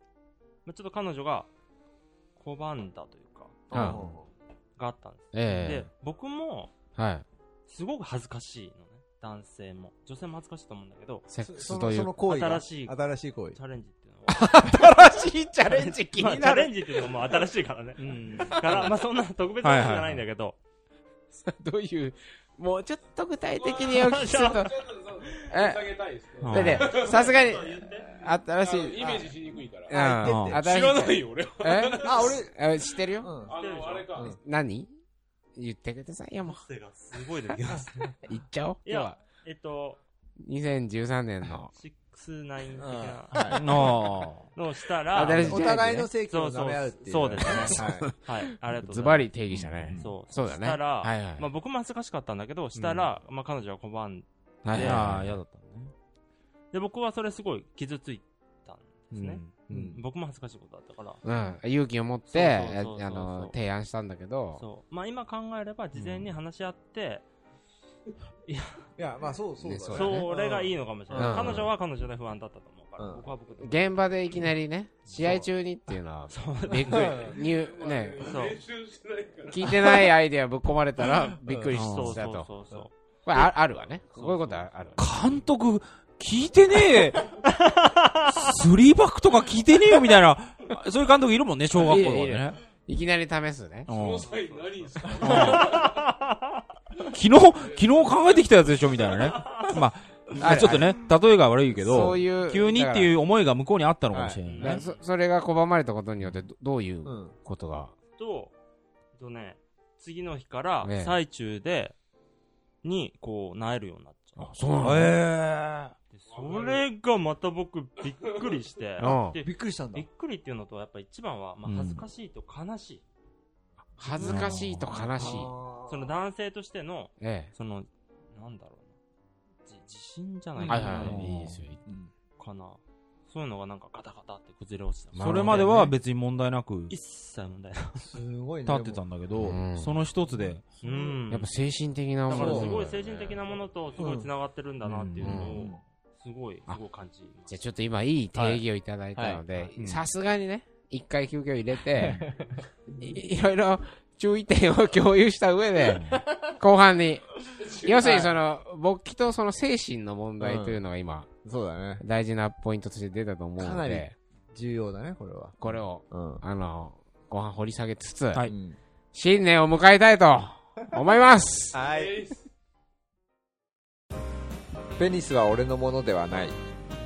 まあ、ちょっと彼女が拒んだというか、あがあったんです。えで、僕も、え。はい。すごく恥ずかしいのね。男性も。女性も恥ずかしいと思うんだけど、セックそスのといそうの。行為が。新しい新しい行為チ。ャレンジっていうのは。新しいチャレンジ気まあチャレン。ジっていうのも新しいからね。うん。から、まあそんな特別なことじゃないんだけど、どういう、もうちょっと具体的にお聞きすると。あげたいですうね。んだって、さすがに、新あしのい。イメージしにくいから。うんあ言って新し知らないよ、俺は。えあ、俺、え知ってるよ。うん。あの、あれか。うん何言ってくださいよ、もう。汗がすごい出てきます。言っちゃおう。い今日はや、、えっと、 2013年の。 69的うんなはあのをしたら、新しいお互いの性器を舐め合うっていう。そうそうそうですね。はい。はい、ありがとうございます。ズバリ定義したね。そう。そうだねしたら、はいはいまあ僕も恥ずかしかったんだけど、したら、まあ彼女は拒んはあ。いいやはー、い嫌だったね。で、僕はそれすごい傷ついたんですね。うん。僕も恥ずかしいことだったから。うん、勇気を持ってそうそうそうそう、あの、提案したんだけど、そう。まあ今考えれば、事前に話し合って、いや、まあそう、そうだねようねそれがいいのかもしれない。うん彼女は彼女で不安だったと思うから、うん僕は僕で。現場でいきなりね、試合中にっていうのは、そう。びっくり。ニューね、そう練習しないから。聞いてないアイデアぶっ込まれたら、びっくりうんそしうそたうと。そうそう。これああるわね。こういうことはあるわ。監督、聞いて ねえ。スリーバックとか聞いてねえよ、みたいな。そういう監督いるもんね、小学校とかでいるいね。いきなり試すねう。こんの際何した昨日、昨日考えてきたやつでしょみたいなね。まあ、ああるちょっとね、例えが悪いけそどう、いう急にっていうう思いが向こうにあったののかもしれないね。そそれが拒まれたことによってどどういうう。うんことが、と、えっとね、次の日からねえ最中で、に、こう、なえるようになっちゃっそうなえて、それがまた僕、びっくりして うん、でびっくりしたんだびっ。くりっていうのと、やっぱ一番は、まあうん恥ずかしいと悲しい。恥ずかしいと悲しい。その男性としての、えその、なんだろうな。じ自信じゃないえ。かはいな。はいはい。うんいいですよ。うんかな。そういうのがなんかガタガタって崩れ落ちた。まあそれまでは別に問題なく立一切問題ない。すごいね。ってたんだけどうん、その一つで、うん。やっぱ精神的なだもからのすごいじ精神的なものとすごい繋がってるんだなっていうのうをん、すごい、あすごい感じまゃす。あちょっと今いい定義をいただいたのはいはでいうん、さすがにね、一回休憩を入れて、いいろいろ注意点を共有した上で、後半に、要するにその、勃起とその精神の問題というのが今、そうだね。大事なポイントとして出たと思うかのなりで、重要だね、これは。これを、うん。あの、後半掘り下げつつ、はいうん新年を迎えたいと思いますはい。ペニスは俺のものではない。